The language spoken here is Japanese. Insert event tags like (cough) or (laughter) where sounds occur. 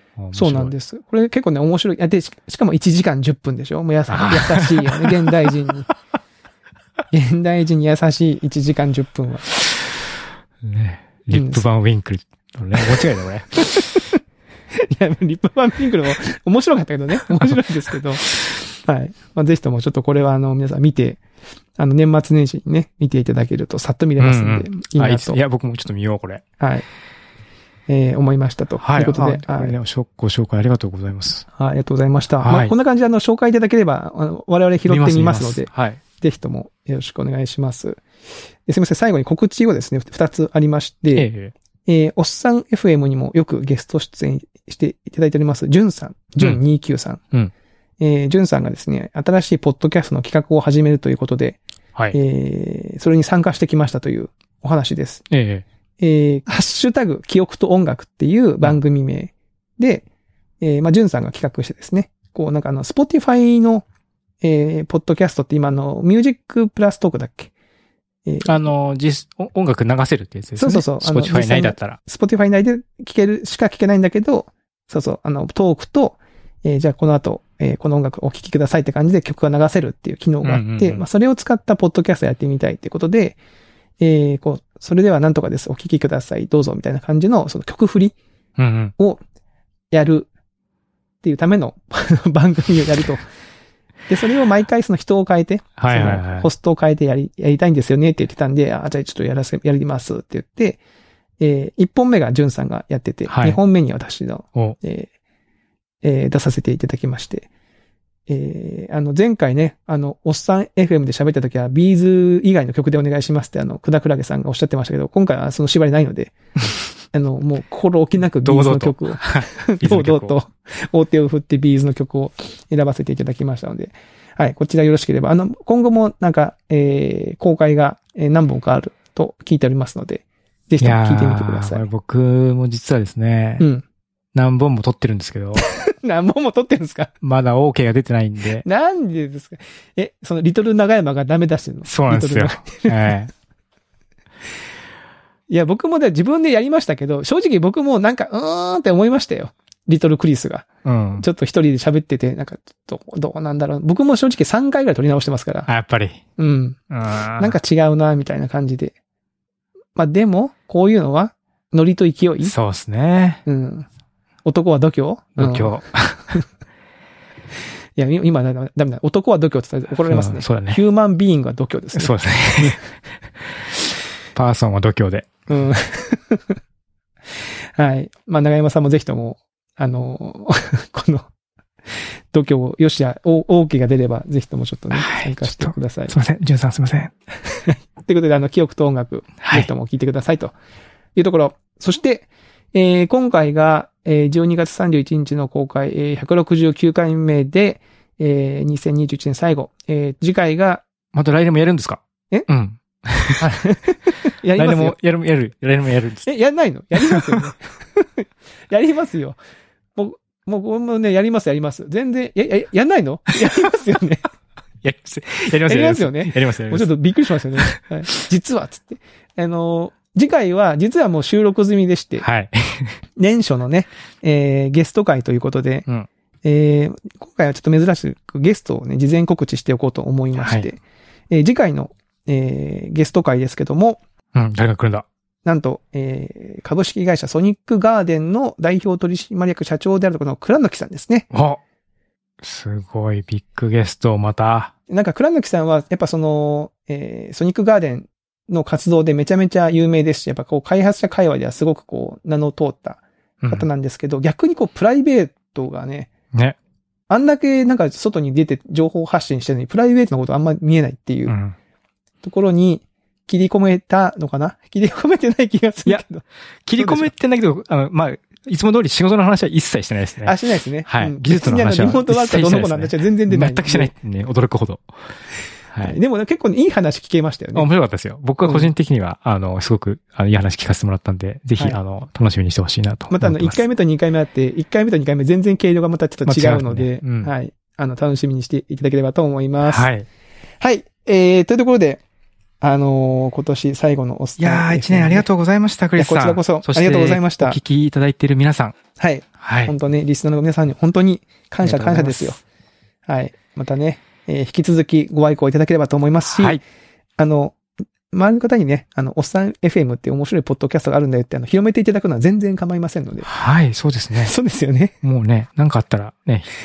うんそうなんす。です。これ結構ね、面白い。あでし、しかも1時間10分でしょもうやさあ優しいよね、現代人 (laughs) に。現代人に優しい1時間10分は。ね。リップバン・ウィンクル。ね、間違いだ、こ (laughs) れ。いや、リップバンピンクルも面白かったけ (laughs) どね。面白いですけど。はい。まあ、ぜひともちょっとこれはあの、皆さん見て、あの、年末年始にね、見ていただけるとさっと見れますんで、ういいあいいなですとねい。や、僕もちょっと見よう、これ。はい。えー思いましたと。はい。ということで、あこはれいね、ご紹介ありがとうございます。はいありがとうございました。はいまあ、こんな感じで、あの、紹介いただければ、あの我々拾ってみますので、はい。ぜひともよろしくお願いします。ですみません、最後に告知をですね、二つありまして、ええ。えーおっさん FM にもよくゲスト出演していただいております、じゅんさん、じゅん29さん。うんえー、じゅんさんがですね、新しいポッドキャストの企画を始めるということで、はい。ええーそれに参加してきましたというお話です。え。えーハッシュタグ、記憶と音楽っていう番組名で、えーまあ、ジュンさんが企画してですね、こう、なんかあの、スポティファイの、えーポッドキャストって今あの、ミュージックプラストークだっけあの、実、お音楽流せるってやつですね。そうそうそうあの Spotify 内だったら。スポティファイ内で聞ける、しか聞けないんだけど、そうそう、あの、トークと、えーじゃあこの後、えーこの音楽お聴きくださいって感じで曲が流せるっていう機能があって、うんうんうんまあ、それを使ったポッドキャストやってみたいっていうことで、えーこう、それではなんとかです、お聴きください、どうぞみたいな感じの、その曲振りうんうん。をやるっていうための (laughs) 番組をやると。で、それを毎回その人を変えて、はいはいそはのいホ。ストを変えてやり、やりたいんですよねって言ってたんで、あ、じゃあちょっとやらせ、やりますって言って、えー、1本目がジュンさんがやってて、はい2本目に私の、おえーえー出させていただきまして、えーあの、前回ね、あの、おっさん FM で喋った時は、ビーズ以外の曲でお願いしますって、あの、くだくらげさんがおっしゃってましたけど、今回はその縛りない (laughs) ので、あの、もう心置きなくビーズの曲を、ビーズ堂の々曲をと、大手を振ってビーズの曲を選ばせていただきましたので、はい、こちらよろしければ、あの、今後もなんか、えー公開がえー何本かあると聞いておりますので、ぜひとも聞いてみてくださやーこれい。僕も実はですねう、ん。 (laughs) 何本も撮ってるんですけど、 (laughs) 何本も撮ってるんですか、まだ OK が出てないんでなんでですかえ、その、リトル長山がダメ出してるのそうなんですよリトル長。ええいや、僕もで自分でやりましたけど、正直僕もなんか、うーんって思いましたよ。リトルクリスが。うん。ちょっと一人で喋ってて、なんか、どう、どうなんだろう。僕も正直3回ぐらい撮り直してますから。あ、やっぱり。うん。ななん、か違うな、みたいな感じで。まあでも、こういうのは、ノリと勢いそうですね。うん。男は度胸度胸うんい。や、い今、だめだダメだ。男は度胸って言ったら怒られますうねん。そうだね。ヒューマンビーイングは度胸ですね。そうですね。パーソンは度胸で。うん。 (laughs) はい。まあ、長山さんもぜひとも、あの (laughs) ーこの、度胸を、よしや、お、OK が出れば、ぜひともちょっとね、はい参加してください。すいません、ジュンさんすいません。ということで、あの、記憶と音楽、はぜひい。とも聞いてくださいというところ。そして、えー今回が、えー12月31日の公開、えー169回目で、えー2021年最後。えー次回が、また来年もやるんですかえうん。やり来年ますもよ。やる、やる、来年もやるんです。え、やんないのやりますよ (laughs) ね。やりますよ。もう、もう、もうね、やります、やります。全然、や、や、やんないのやりますよ (laughs) ね。やります。やりまやすりますよね。やります、やりもまうちょすっ。とびっくりしましたね。はい、実は、つって。あのー次回は、実はもう収録済みでして、はい。年初のね、えーゲスト会ということで、うんえー今回はちょっと珍しくゲストをね、事前告知しておこうと思いまして、えー次回の、えーゲスト会ですけども、うん、誰が来るんだなんと、えー株式会社ソニックガーデンの代表取締役社長であるこの倉貫さんですね。あすごい、ビッグゲストをまた。なんか倉貫さんは、やっぱその、えーソニックガーデンの活動でめちゃめちゃ有名ですし、やっぱこう開発者界隈ではすごくこう名の通ったうん方なんですけど、逆にこうプライベートがね、ね。。あんだけなんか外に出て情報発信してるのに、プライベートなことあんま見えないっていううんところに切り込めたのかな (laughs) 切り込めてない気がするけど。切り込めてんだけど、あの、まあ、いつも通り仕事の話は一切してないですねあ、。しない (laughs) ですね。はいうん技術の話は別にあリモートワークがどうの子なんだじゃ全然出ない。全くしないっ。てね、驚くほど。ははいい。。でもね、結構ねいい話聞けましたよあ面ね。白かったですよ。僕は個人的には、あの、すごく、あの、いい話聞かせてもらったんで、ぜひ、はいあの、楽しみにしてほしいなと思まってたあまの、す。 1回目と2回目あって、1回目と2回目全然軽量がまたちょっと違うので、まあ違うねうんはい。あの、楽しみにしていただければと思います。はい。はい。えー、というところで、あのー今年最後のおいやー、一年ありがう。とうございました、クリスさん。いやこちらこそしてありがとうございましおた聞きいただいている皆さん。はい。はい。本当ね、リスナーの皆さんに本当に感謝ありがとう感謝ございまですよ。はい。またね、えー引き続きご愛顧いただければと思いますし、はい。あの、周りの方にね、あの、おっさん FM って面白いポッドキャストがあるんだよって、あの、広めていただくのは全然構いませんので。はい、そうですね。 (laughs) そうですよね。もうね、なんかあったら、ね、